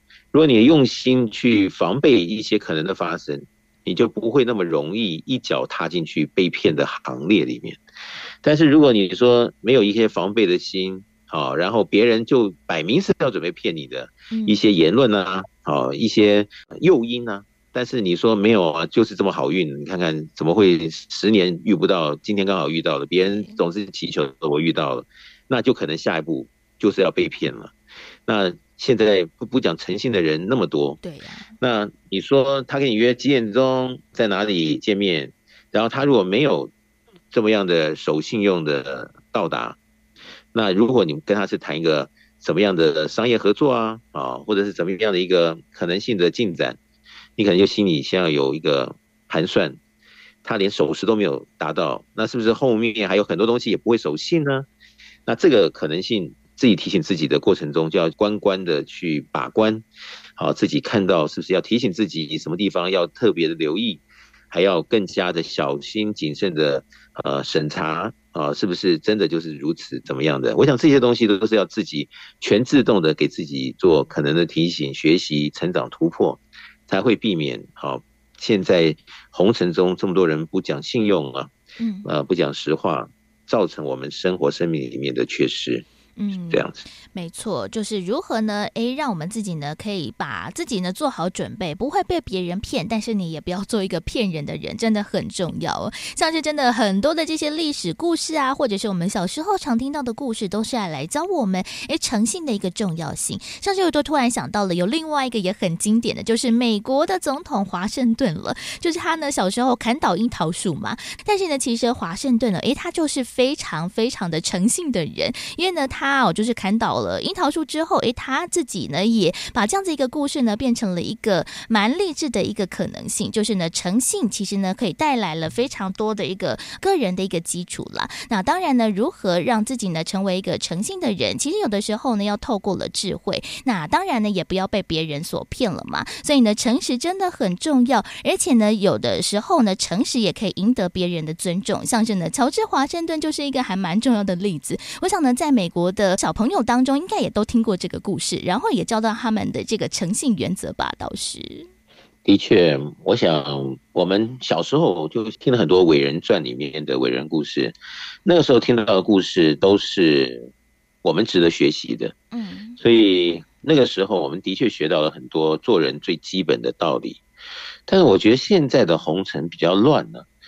如果你用心去防备一些可能的发生，你就不会那么容易一脚踏进去被骗的行列里面。但是如果你说没有一些防备的心，好，然后别人就摆明是要准备骗你的一些言论啊，好，一些诱因啊，但是你说没有啊，就是这么好运，你看看怎么会十年遇不到，今天刚好遇到了，别人总是祈求我遇到了，那就可能下一步就是要被骗了。那现在不不讲诚信的人那么多，对呀。那你说他跟你约几点钟在哪里见面？然后他如果没有这么样的守信用的到达，那如果你跟他是谈一个什么样的商业合作啊啊，或者是怎么样的一个可能性的进展，你可能就心里先要有一个盘算。他连守时都没有达到，那是不是后面还有很多东西也不会守信呢？那这个可能性。自己提醒自己的过程中，就要关关的去把关，好，自己看到是不是要提醒自己什么地方要特别的留意，还要更加的小心谨慎的呃审查啊，是不是真的就是如此怎么样的？我想这些东西都是要自己全自动的给自己做可能的提醒、学习、成长、突破，才会避免好现在红尘中这么多人不讲信用啊，嗯，呃不讲实话，造成我们生活生命里面的缺失。嗯，这样子没错，就是如何呢？诶，让我们自己呢，可以把自己呢做好准备，不会被别人骗，但是你也不要做一个骗人的人，真的很重要哦。像是真的很多的这些历史故事啊，或者是我们小时候常听到的故事，都是要来教我们诶诚信的一个重要性。像是我都突然想到了，有另外一个也很经典的就是美国的总统华盛顿了，就是他呢小时候砍倒樱桃树嘛，但是呢，其实华盛顿呢，诶，他就是非常非常的诚信的人，因为呢他。他哦，就是砍倒了樱桃树之后，诶，他自己呢也把这样子一个故事呢变成了一个蛮励志的一个可能性，就是呢诚信其实呢可以带来了非常多的一个个人的一个基础啦。那当然呢，如何让自己呢成为一个诚信的人，其实有的时候呢要透过了智慧。那当然呢也不要被别人所骗了嘛。所以呢诚实真的很重要，而且呢有的时候呢诚实也可以赢得别人的尊重。像是呢乔治华盛顿就是一个还蛮重要的例子。我想呢在美国的小朋友当中，应该也都听过这个故事，然后也教到他们的这个诚信原则吧？倒是，的确，我想我们小时候就听了很多伟人传里面的伟人故事，那个时候听到的故事都是我们值得学习的。嗯，所以那个时候我们的确学到了很多做人最基本的道理。但是我觉得现在的红尘比较乱了，